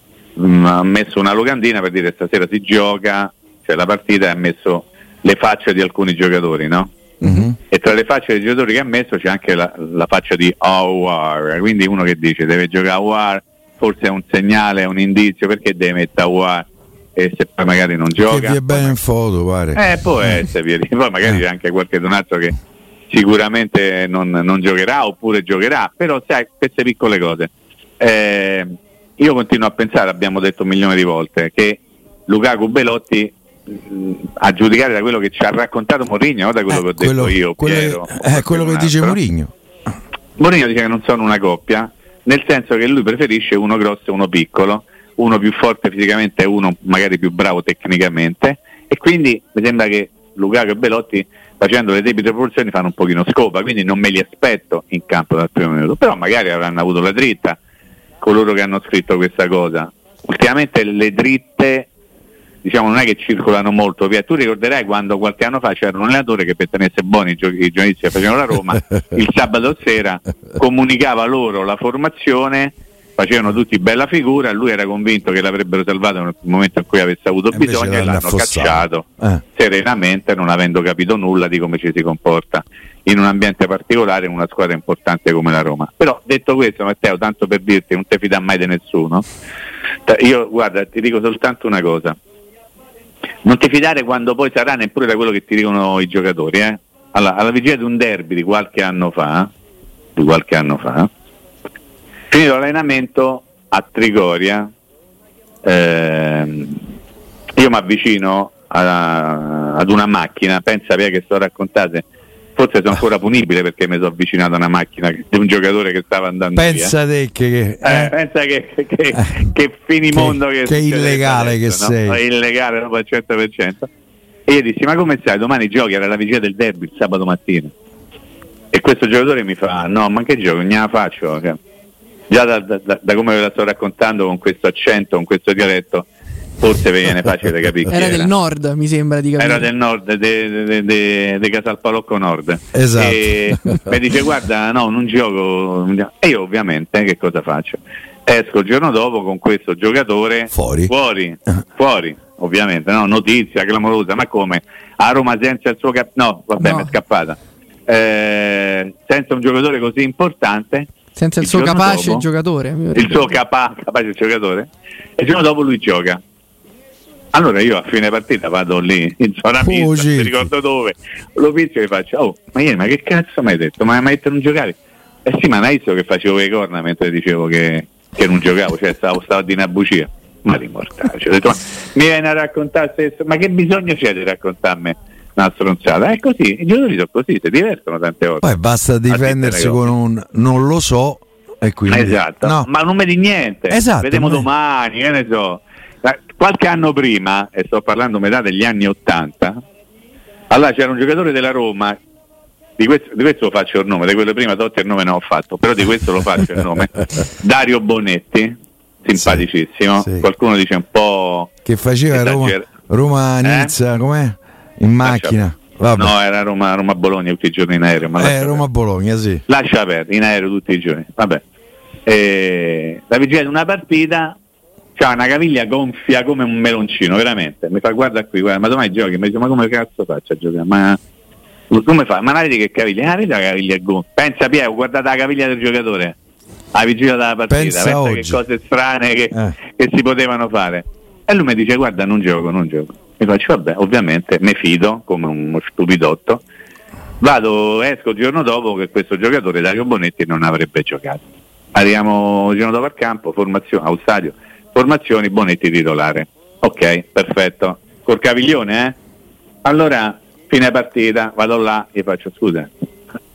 mm, ha messo una locandina per dire stasera si gioca, c'è la partita e ha messo le facce di alcuni giocatori, no? Mhm. E tra le facce dei giocatori che ha messo c'è anche la, la faccia di Awar, quindi uno che dice deve giocare Awar, forse è un segnale, è un indizio, perché deve mettere Awar e se poi magari non Che gioca. vi è bene in foto, pare. Eh, può essere, Pieri. poi Eh. magari c'è anche qualche donato che sicuramente non, non giocherà oppure giocherà, però sai, queste piccole cose. Eh, io continuo a pensare, abbiamo detto un milione di volte, che Lukaku Belotti, mh, a giudicare da quello che ci ha raccontato Mourinho, no? da quello Eh, che ho quello- detto io, quello, eh, Piero, o qualcun quello che altro, dice Mourinho. Mourinho dice che non sono una coppia, nel senso che lui preferisce uno grosso e uno piccolo, uno più forte fisicamente e uno magari più bravo tecnicamente, E quindi mi sembra che Lucaco e Belotti facendo le debite proporzioni fanno un pochino scopa, quindi non me li aspetto in campo dal primo minuto, però magari avranno avuto la dritta coloro che hanno scritto questa cosa. Ultimamente le dritte diciamo non è che circolano molto via. Tu ricorderai quando qualche anno fa c'era un allenatore che per tenersi buoni i, gio- i giornalisti che facevano la Roma, il sabato sera comunicava loro la formazione, facevano tutti bella figura, lui era convinto che l'avrebbero salvato nel momento in cui avesse avuto invece bisogno e l'hanno l'hanno affossato. cacciato Eh. serenamente non avendo capito nulla di come ci si comporta in un ambiente particolare, in una squadra importante come la Roma. Però detto questo Matteo, tanto per dirti, non te fida mai di nessuno, t- io guarda ti dico soltanto una cosa, non ti fidare quando poi sarà neppure da quello che ti dicono i giocatori. eh. Allora, alla vigilia di un derby di qualche anno fa, di qualche anno fa, finito l'allenamento a Trigoria, ehm, io mi avvicino a- ad una macchina, pensa via che sto raccontate, forse sono ancora punibile perché mi sono avvicinato a una macchina di un giocatore che stava andando Pensa via. te che... Eh, pensa che, che, che, che finimondo che, che succede illegale che adesso, sei. no? È illegale proprio al 100%. E io dissi, ma come sai, domani giochi, era la vigilia del derby, il sabato mattina. E questo giocatore mi fa, no, ma che gioco, non gliela faccio. Cioè, Già da, da- da- da come ve la sto raccontando, con questo accento, con questo dialetto, forse vi viene facile capire. chi Era del nord, mi sembra di capire. era del nord, de, de, de- de Casalpalocco Nord. Esatto. E mi dice guarda, no, non gioco. E io ovviamente eh, che cosa faccio? Esco il giorno dopo con questo giocatore Fuori. Ah. fuori, fuori, ovviamente, no? notizia clamorosa, ma come? A Roma senza il suo cap... No, vabbè, No. mi è scappata. Eh, senza un giocatore così importante, Senza il, il suo giorno capace dopo- giocatore. Eh, il suo capa- capace giocatore e il giorno dopo lui gioca allora io a fine partita vado lì in zona mista, non Fugi. mi ricordo dove lo pizzo e gli faccio oh ma ieri ma che cazzo mi hai detto ma mi hai detto non giocare eh sì ma non hai visto che facevo le corna mentre dicevo che, che non giocavo cioè stavo, stavo di una bugia ma rimortaccio ho detto, ma mi viene a raccontare se- ma che bisogno c'è di raccontarmi una stronzata è così i giocatori sono così si divertono tante volte Poi basta difendersi ragazzi. con un non lo so e quindi... Esatto, No. ma non mi di niente. Esatto, Vedremo ma- domani, che ne so. Ma Qualche anno prima, e sto parlando metà degli anni Ottanta, allora c'era un giocatore della Roma, di questo, di questo lo faccio il nome, di quello prima Totti il nome non ho fatto, però di questo lo faccio il nome, Dario Bonetti, simpaticissimo, sì. qualcuno dice un po'... Che faceva Roma, Esager- Roma Eh? Nizza, com'è? In macchina. Vabbè. No, era Roma, Roma Bologna tutti i giorni in aereo. Ma eh, lascia Roma Bologna, sì. lascia aperto in aereo tutti i giorni. Vabbè. Eh, la vigilia di una partita c'ha una caviglia gonfia come un meloncino, veramente. Mi fa guarda qui, guarda, ma domani giochi, mi dice, ma come cazzo faccio a giocare? Ma come fa? Ma la vedi che caviglia? Ah, vedi la caviglia è gonfia. Pensa Piero, guardate la caviglia del giocatore. La vigilia della partita, Pensa pensa, oggi. che cose strane che, Eh. che si potevano fare. E lui mi dice guarda non gioco, non gioco. Mi faccio vabbè, ovviamente me fido come uno stupidotto. Vado, esco il giorno dopo che questo giocatore Dario Bonetti non avrebbe giocato. Arriviamo il giorno dopo al campo, formazione, allo stadio, formazioni, Bonetti titolare. Ok, perfetto. Col caviglione, eh? Allora, fine partita, vado là e faccio scusa.